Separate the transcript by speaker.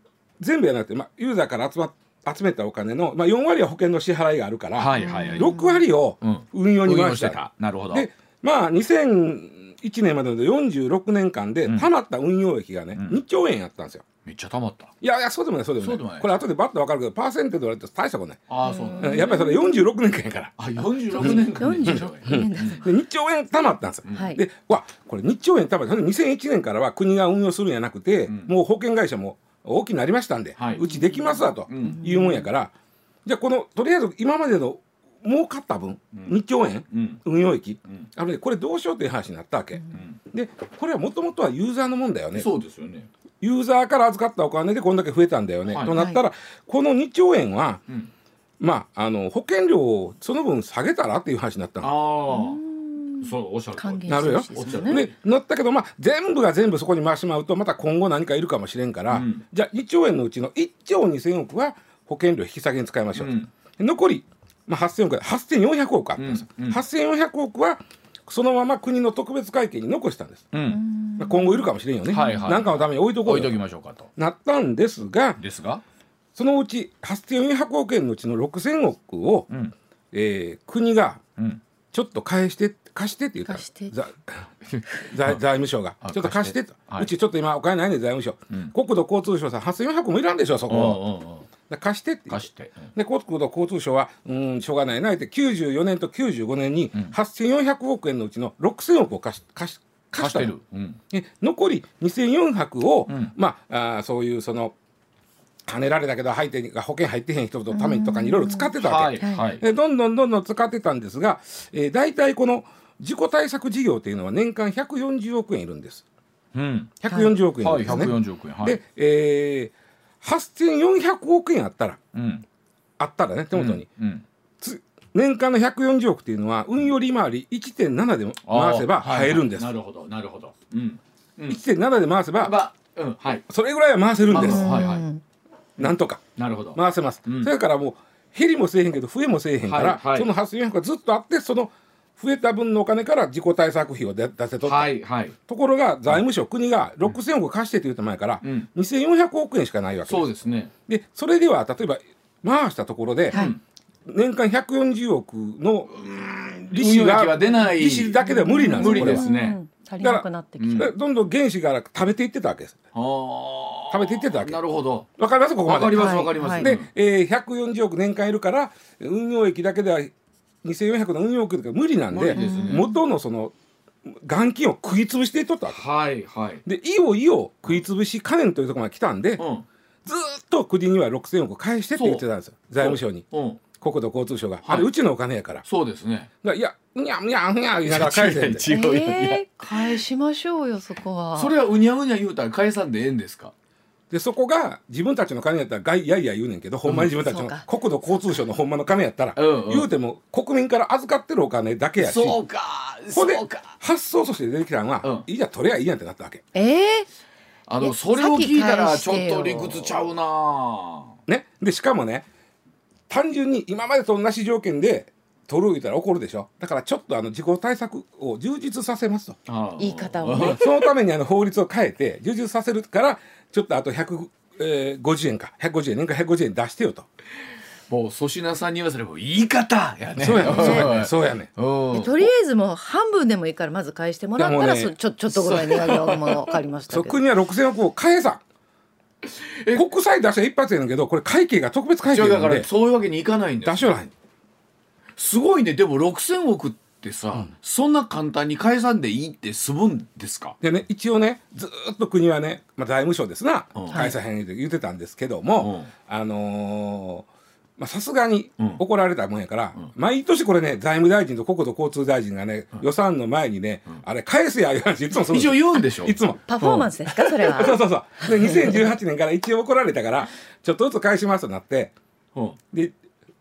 Speaker 1: 全部やらなくて、まあ、ユーザーから集,、ま、集めたお金の、まあ、4割は保険の支払いがあるから、
Speaker 2: はいはいはい
Speaker 1: 6割を
Speaker 2: うん
Speaker 1: 運用に
Speaker 2: 運
Speaker 1: 回
Speaker 2: 用
Speaker 1: し
Speaker 2: してて
Speaker 1: た
Speaker 2: た、なるほど
Speaker 1: でまあ2001年までの46年間で
Speaker 2: ん
Speaker 1: たまった運用益がね、2兆円やったんですよ
Speaker 2: めっちゃ溜まった
Speaker 1: いやいやそうでもないそうでも
Speaker 2: そ
Speaker 1: ない
Speaker 2: うでもない
Speaker 1: これ後でバッと分かるけどパーセンテで言われて大したことない、
Speaker 2: ああそうなんだ
Speaker 1: うんやっぱりそれ46年間やから
Speaker 2: あ46年間
Speaker 3: 四
Speaker 2: で
Speaker 3: 十六円だぞ。
Speaker 1: で2兆円貯まったんですよ。
Speaker 3: はい
Speaker 1: でうわこれ2兆円貯まった2001年からは国が運用するんじゃなくて、
Speaker 2: ん
Speaker 1: もう保険会社も大きくなりましたんで、
Speaker 2: はいう
Speaker 1: ちできますわと
Speaker 2: うん
Speaker 1: いうもんやから、じゃあこのとりあえず今までの儲かった分、2兆円
Speaker 2: うん
Speaker 1: 運用益、
Speaker 2: うん
Speaker 1: あのねこれどうしようという話になったわけ、
Speaker 2: ん
Speaker 1: でこれはもともとはユーザーのもんだよね
Speaker 2: そうですよね
Speaker 1: ユーザーから預かったお金でこんだけ増えたんだよね、
Speaker 2: はい
Speaker 1: となったら、この2兆円は、
Speaker 2: うん
Speaker 1: まあ、あの保険料をその分下げたらっていう話になったの
Speaker 2: あ。あそうおっしゃる通
Speaker 3: 還
Speaker 2: り
Speaker 3: 元してほしいですよ
Speaker 2: なるよ
Speaker 3: ね。
Speaker 1: で乗ったけど、まあ、全部が全部そこに回してしまうとまた今後何かいるかもしれんから、
Speaker 2: うん
Speaker 1: じゃあ2兆円のうちの1兆2000億は保険料引き下げに使いましょうと、
Speaker 2: うん
Speaker 1: 残り、まあ、8000億8400億あったんですよ、
Speaker 2: うんうん
Speaker 1: 8400億はそのまま国の特別会計に残したんです、
Speaker 2: うん
Speaker 1: まあ、今後いるかもしれんよね、
Speaker 2: はいはい
Speaker 1: なんかのために置いとこ
Speaker 2: 置
Speaker 1: う
Speaker 2: い
Speaker 1: よ
Speaker 2: とき
Speaker 1: と
Speaker 2: ましょうかと
Speaker 1: なったんですが
Speaker 2: ですが
Speaker 1: そのうち8400億円のうちの6000億を、
Speaker 2: うん
Speaker 1: えー国が
Speaker 2: うん
Speaker 1: ちょっと返して貸してって言ったら
Speaker 3: 貸して
Speaker 1: ざ 財財務省が
Speaker 2: あ
Speaker 1: ちょっと貸してと
Speaker 2: 貸してはいう
Speaker 1: ちちょっと今お金ないんで財務省、
Speaker 2: ん
Speaker 1: 国土交通省さん8400もいらんでしょそ
Speaker 2: うん
Speaker 1: こ
Speaker 2: うんうん
Speaker 1: だから貸してって言っ
Speaker 2: 貸
Speaker 1: て
Speaker 2: してうん
Speaker 1: で国土交通省はうーんしょうがないなって94年と95年に8400億円のうちの6000億を貸し貸し
Speaker 2: 貸
Speaker 1: 貸し
Speaker 2: して
Speaker 1: たの
Speaker 2: るうん
Speaker 1: で残り2400を、
Speaker 2: ん
Speaker 1: まああーそういうその跳ねられたけど入って保険入ってへん人のためにとかにいろいろ使ってたわ
Speaker 2: は
Speaker 1: け
Speaker 2: いはい
Speaker 1: でどんどんどんどん使ってたんですが、えー、大体この事故対策事業というのは年間140億円いるんです
Speaker 2: うん
Speaker 1: 140億円
Speaker 2: は
Speaker 1: いるん
Speaker 2: い
Speaker 1: ですね、
Speaker 2: 140億円はい
Speaker 1: で、えー、8400億円あったら
Speaker 2: うん
Speaker 1: あったらね手元に、
Speaker 2: うん
Speaker 1: つ年間の140億っていうのは運用利回り1.7で
Speaker 2: あー
Speaker 1: 回せば入るんです、
Speaker 2: はいはいなるほどなるほどうんうん
Speaker 1: 1.7で回せば
Speaker 2: まあうんはい
Speaker 1: それぐらいは回せるんです
Speaker 2: あはいはい
Speaker 3: うん
Speaker 1: なんとか
Speaker 2: なるほど
Speaker 1: 回せます、
Speaker 2: うん
Speaker 1: それからもう減りもせえへんけど増えもせえへんから、
Speaker 2: はいはい
Speaker 1: その8400がずっとあってその増えた分のお金から自己対策費を出出せとった、
Speaker 2: はいはい
Speaker 1: ところが財務省国が6000億貸してと言った前から、
Speaker 2: うん
Speaker 1: 2400億円しかないわけ
Speaker 2: そうですね
Speaker 1: でそれでは例えば回したところで、
Speaker 3: はい
Speaker 1: 年間140億の利
Speaker 2: 運
Speaker 1: 子
Speaker 2: 用益
Speaker 1: が
Speaker 2: は出ない
Speaker 1: 利子だけでは無理なんです
Speaker 2: 無理で
Speaker 1: こ
Speaker 2: すね。
Speaker 3: 足りなくなってき
Speaker 2: だ
Speaker 3: て。
Speaker 2: から
Speaker 1: れはどんどん原資から食べていってたわけです
Speaker 2: 食
Speaker 1: 食べていってたわけ
Speaker 2: なるほど
Speaker 1: わかりますここま
Speaker 2: わ
Speaker 1: で
Speaker 2: かります
Speaker 3: はい
Speaker 2: わかりま
Speaker 3: は
Speaker 2: す
Speaker 3: い
Speaker 1: で、えー、140億年間いるから運用益だけでは2400の運用益が無理なん
Speaker 2: 無
Speaker 1: で
Speaker 2: 理ですね
Speaker 1: 元のその元金を食い潰していっとったわけ
Speaker 2: はいはい
Speaker 1: でいよいよ食い潰しかねんというところまで来たん
Speaker 2: う
Speaker 1: で、
Speaker 2: ん
Speaker 1: ずーっと国には6000億返してって言ってたんですよ財務省に
Speaker 2: うん
Speaker 1: 国土交通省が、
Speaker 2: はい
Speaker 1: あれうちのお金やからだか
Speaker 2: そうですね
Speaker 1: らいやうにゃうにゃうにゃ言いながら返せんで
Speaker 2: 違う違う違う
Speaker 3: えー返しましょうよそこは。
Speaker 2: それはうにゃうにゃ言うたら返さんでええんですか
Speaker 1: でそこが自分たちの金やったらがいやいや言うねんけどほんまに自分たち
Speaker 3: そう
Speaker 1: の
Speaker 3: か
Speaker 1: 国土交通省のほんまの金やったら、
Speaker 2: うんうん
Speaker 1: 言うても国民から預かってるお金だけやし
Speaker 2: そうか
Speaker 1: これ
Speaker 2: そうか
Speaker 1: 発想として出てきたのは、
Speaker 2: うん
Speaker 1: いいじゃ取れやいいやんってなったわけ
Speaker 3: え
Speaker 2: あ
Speaker 3: い
Speaker 2: の
Speaker 3: や
Speaker 2: それを聞いたらち
Speaker 3: さ
Speaker 2: ょ
Speaker 3: っき
Speaker 2: っ
Speaker 3: 返して
Speaker 2: と
Speaker 3: よ
Speaker 2: 理屈ちゃうな
Speaker 1: ねでしかもね単純に今までと同じ条件で取る言ったら怒るでしょだからちょっとあの自己対策を充実させます と
Speaker 2: あー
Speaker 3: 言い方をね
Speaker 1: ねそのためにあの法律を変えて充実させるからちょっとあと150円か150円年間150円出してよと、
Speaker 2: もう粗品さんに言わせれば言い方やね
Speaker 1: そうやねんそうやねん
Speaker 2: う
Speaker 1: そうやねん
Speaker 3: ー
Speaker 2: ん
Speaker 3: とりあえずもう半分でもいいからまず返してもらった
Speaker 1: い
Speaker 3: ら
Speaker 1: やもう
Speaker 3: そ
Speaker 1: ね
Speaker 3: ちょちょっとぐらい値上げのものを借りました
Speaker 1: そ
Speaker 3: け
Speaker 1: こ
Speaker 3: ど。
Speaker 1: には6000億を返さ
Speaker 2: え
Speaker 1: ん国債出した一発やねんけどこれ会計が特別会
Speaker 2: じゃ
Speaker 1: 計
Speaker 2: あだ
Speaker 1: な
Speaker 2: か
Speaker 1: ん
Speaker 2: ら
Speaker 1: で
Speaker 2: そういうわけにいかないんです
Speaker 1: 出しよらへん
Speaker 2: すごいねでも6,000億ってさ、そんな簡単に解散でいいって済むんですか
Speaker 1: でね一応ねずーっと国はね、まあ、財務省ですな、
Speaker 2: うん
Speaker 1: 返さへんって言ってたんですけども、あのーまあさすがに
Speaker 2: うん
Speaker 1: 怒られたもんやから、毎年これね財務大臣と国土交通大臣がね、予算の前にね、あれ返せやいう話いつもするんで
Speaker 2: 一
Speaker 1: す
Speaker 2: 応
Speaker 1: よ
Speaker 2: 言うんでしょ
Speaker 1: いつも
Speaker 3: パフォーマンスですかそれは。
Speaker 1: そうそうそうで2018年から一応怒られたからちょっとずつ返しますとなって
Speaker 2: うん
Speaker 1: で